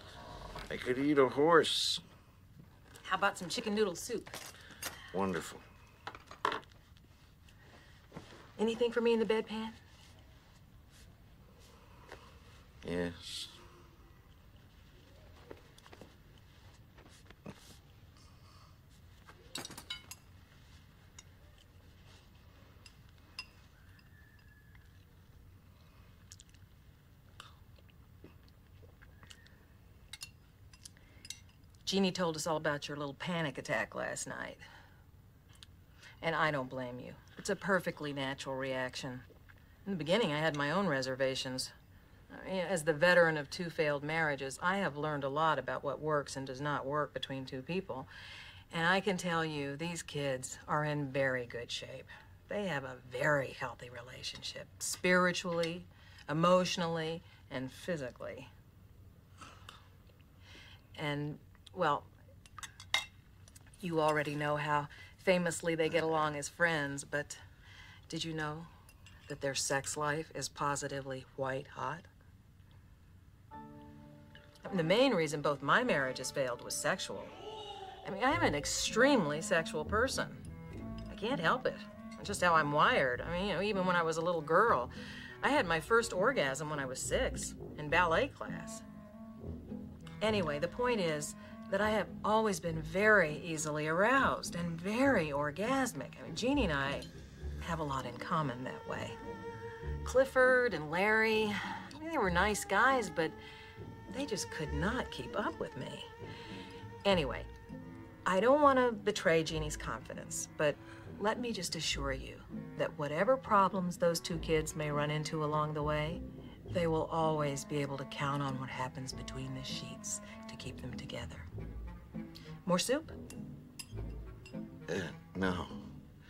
I could eat a horse. How about some chicken noodle soup? Wonderful. Anything for me in the bedpan? Yes. Jeannie told us all about your little panic attack last night. And I don't blame you. It's a perfectly natural reaction. In the beginning, I had my own reservations. As the veteran of two failed marriages, I have learned a lot about what works and does not work between two people. And I can tell you, these kids are in very good shape. They have a very healthy relationship, spiritually, emotionally, and physically. And, well, you already know how famously they get along as friends, but did you know that their sex life is positively white hot? The main reason both my marriages failed was sexual. I mean, I'm an extremely sexual person. I can't help it. Just how I'm wired. I mean, you know, even when I was a little girl, I had my first orgasm when I was six in ballet class. Anyway, the point is that I have always been very easily aroused and very orgasmic. I mean, Jeannie and I have a lot in common that way. Clifford and Larry, I mean, they were nice guys, but they just could not keep up with me. Anyway, I don't want to betray Jeannie's confidence, but let me just assure you that whatever problems those two kids may run into along the way, they will always be able to count on what happens between the sheets to keep them together. More soup? Uh, no.